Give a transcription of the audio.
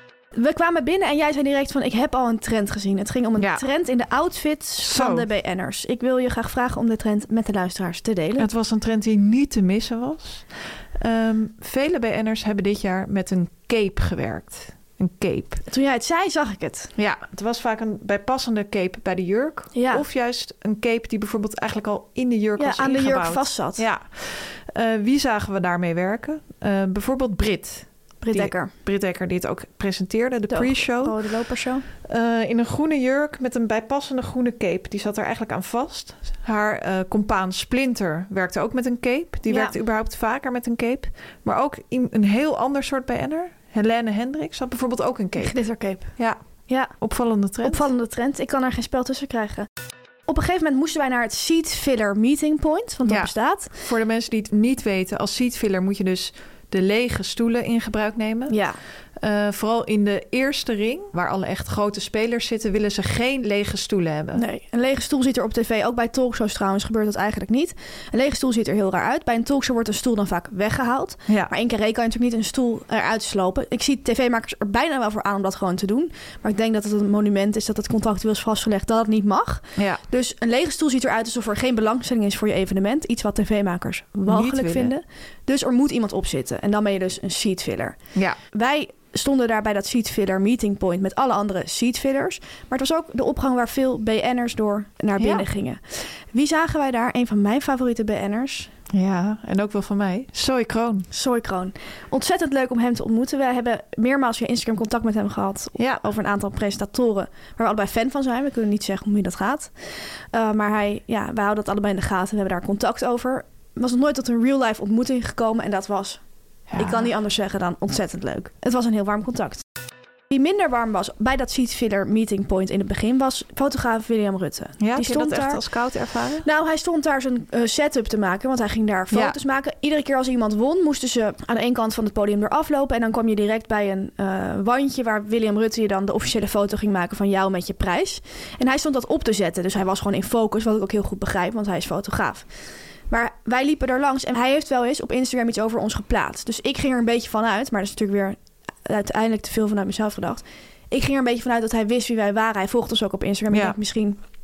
We kwamen binnen en jij zei direct van... ik heb al een trend gezien. Het ging om een Ja. trend in de outfits Zo. van de BN'ers. Ik wil je graag vragen om de trend met de luisteraars te delen. Het was een trend die niet te missen was. Ehm, vele BN'ers hebben dit jaar met een cape gewerkt. Een cape. Toen jij het zei, zag ik het. Ja, het was vaak een bijpassende cape bij de jurk. Ja. Of juist een cape die bijvoorbeeld eigenlijk al in de jurk Ja, was aan de jurk ingebouwd. vast zat. Ja. Eh, wie zagen we daarmee werken? Eh, bijvoorbeeld Brit. Britt Die- Dekker. Brit Dekker die het ook presenteerde, de, De Oh. pre-show. Rode Lopershow. Eh, in een groene jurk met een bijpassende groene cape. Die zat er eigenlijk aan vast. Haar eh compaan Splinter werkte ook met een cape. Die Ja. werkte überhaupt vaker met een cape. Maar ook in een heel ander soort BN'er. Helene Hendricks had bijvoorbeeld ook een cape. Glittercape. Ja, Ja, opvallende trend. opvallende trend. Ik kan er geen spel tussen krijgen. Op een gegeven moment moesten wij naar het Seat Filler Meeting Point, want dat Ja. bestaat. Voor de mensen die het niet weten, als seatfiller moet je dus de lege stoelen in gebruik nemen. Ja, Eh, vooral in de eerste ring, waar alle echt grote spelers zitten, willen ze geen lege stoelen hebben. nee. Een lege stoel ziet er op tv, ook bij talkshows trouwens, gebeurt dat eigenlijk niet. Een lege stoel ziet er heel raar uit. Bij een talkshow wordt een stoel dan vaak weggehaald. Ja. Maar één keer kan je natuurlijk niet een stoel eruit slopen. Ik zie tv-makers er bijna wel voor aan om dat gewoon te doen. Maar ik denk dat het een monument is, dat het contractueel is vastgelegd dat het niet mag. ja. Dus een lege stoel ziet eruit alsof er geen belangstelling is voor je evenement. Iets wat tv-makers walgelijk willen. vinden. Dus er moet iemand op zitten. En dan ben je dus een seatfiller. ja. Wij stonden daar bij dat seatfiller meeting point met alle andere seatfillers. Maar het was ook de opgang waar veel BN'ers door naar binnen Ja. gingen. Wie zagen wij daar? Een van mijn favoriete BN'ers, Ja, en ook wel van mij. Zoe Kroon. Soy Kroon. Ontzettend leuk om hem te ontmoeten. We hebben meermaals via Instagram contact met hem gehad Ja. over een aantal presentatoren waar we allebei fan van zijn. We kunnen niet zeggen hoe dat gaat. Eh, maar hij, ja, wij houden dat allebei in de gaten. We hebben daar contact over. Was nog nooit tot een real-life ontmoeting gekomen en dat was Ja. ik kan niet anders zeggen dan ontzettend leuk. Het was een heel warm contact. Wie minder warm was bij dat seatfiller meeting point in het begin was fotograaf William Rutte. Ja, die heb je dat stond echt daar. als koud ervaren? Nou, hij stond daar zijn eh, setup te maken, want hij ging daar Ja. foto's maken. Iedere keer als iemand won, moesten ze aan de ene kant van het podium eraf lopen. En dan kwam je direct bij een eh, wandje waar William Rutte je dan de officiële foto ging maken van jou met je prijs. En hij stond dat op te zetten, dus hij was gewoon in focus, wat ik ook heel goed begrijp, want hij is fotograaf. Maar wij liepen er langs en hij heeft wel eens op Instagram iets over ons geplaatst. Dus ik ging er een beetje van uit, maar dat is natuurlijk weer uiteindelijk te veel vanuit mezelf gedacht. Ik ging er een beetje vanuit dat hij wist wie wij waren. Hij volgt ons ook op Instagram. Ik Ja. denk misschien